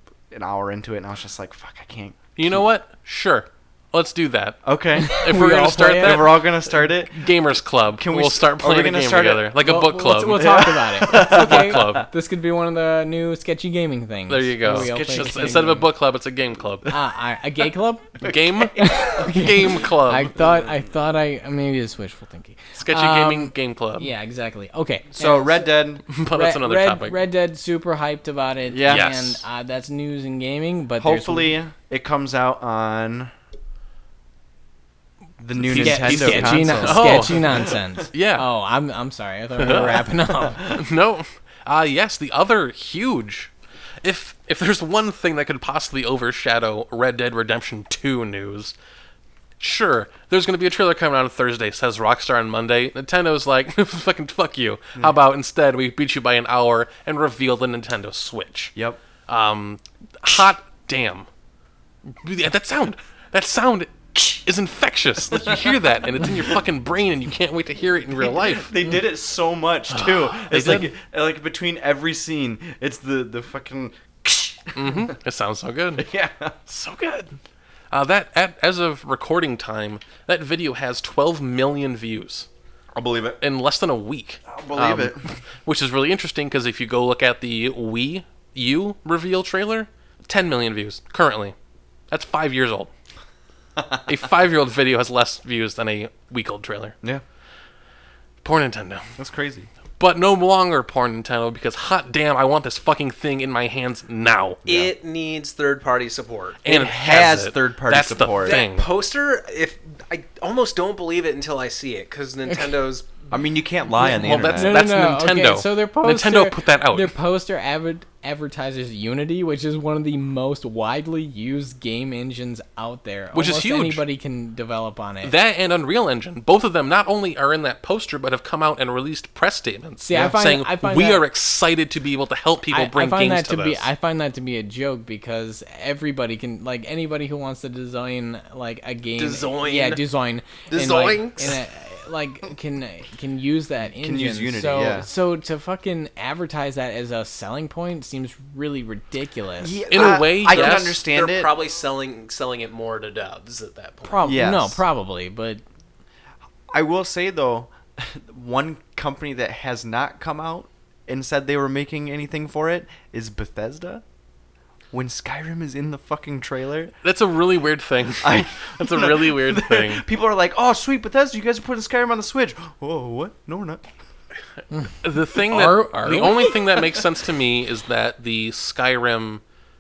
an hour into it and I was just like fuck I can't. You know what? Sure. Let's do that. Okay. If We we're all gonna start play it? that, if we're all gonna start it. gamers club. Can Can we we will s- are start we playing a gonna game start it? together, like a Well, book we'll- club. We'll, talk about it. It's okay. club. This could be one of the new sketchy gaming things. there you go. Where we all It's- play Instead sketchy of a gaming. book club, it's a game club. Ah, I- a gay club. Game, game club. I thought I thought I maybe it's wishful thinking. Sketchy Um, gaming game club. Yeah, exactly. Okay. So And Red Dead. but oh, that's Red- another Red, topic. Red Dead super hyped about it. Yeah. Yes. And uh, that's news in gaming, but there's- Hopefully it comes out on the new Ske- Nintendo sketchy, console. non- Oh. sketchy nonsense. Yeah. Oh, I'm I'm sorry. I thought we were wrapping up. no. Ah, yes, the other huge. If if there's one thing that could possibly overshadow Red Dead Redemption 2 news, sure, there's going to be a trailer coming out on Thursday, says Rockstar on Monday. Nintendo's like, fucking fuck you. Hmm. How about instead we beat you by an hour and reveal the Nintendo Switch? Yep. Um, hot damn. Yeah, that sound. That sound is infectious. Like you hear that, and it's in your fucking brain, and you can't wait to hear it in real life. They did it so much too. It's They like did. like between every scene, it's the the fucking hmm It sounds so good. yeah. So good. Uh, that at, as of recording time, that video has 12 million views I'll believe it. in less than a week. I believe it. Which is really interesting because if you go look at the Wii U reveal trailer, 10 million views currently. That's five years old. a five-year-old video has less views than a week-old trailer. Yeah, Poor Nintendo. that's crazy. But no longer poor Nintendo because hot damn, I want this fucking thing in my hands now. It needs third party support. and it has third-party That's support. The That thing. Poster, if I almost don't believe it until I see it because Nintendo's I mean, you can't lie on the Well, internet. Uh, that's- Nintendo. Okay, so their poster, Nintendo put that out. Their poster adver- advertises Unity, which is one of the most widely used game engines out there. Which is Almost huge. Anybody can develop on it. That and Unreal Engine, both of them not only are in that poster, but have come out and released press statements See, I find- saying I find we that- are excited to be able to help people I, bring I find games that to, be this." I find that to be a joke because everybody can like anybody who wants to design like a game Design. yeah design and, like, Designs. in a- like can can use that engine use Unity, so yeah. so to fucking advertise that as a selling point seems really ridiculous In a way, I can yes. understand they're it. probably selling selling it more to doves at that point. Probably Yes. no, probably, but I will say though, one company that has not come out and said they were making anything for it is Bethesda. When Skyrim is in the fucking trailer, That's a really weird thing. I- That's a really weird thing. people are like, "Oh, sweet Bethesda, you guys are putting Skyrim on the Switch." Whoa, what? No, we're not. The thing that Are- are the we? only thing that makes sense to me is that the Skyrim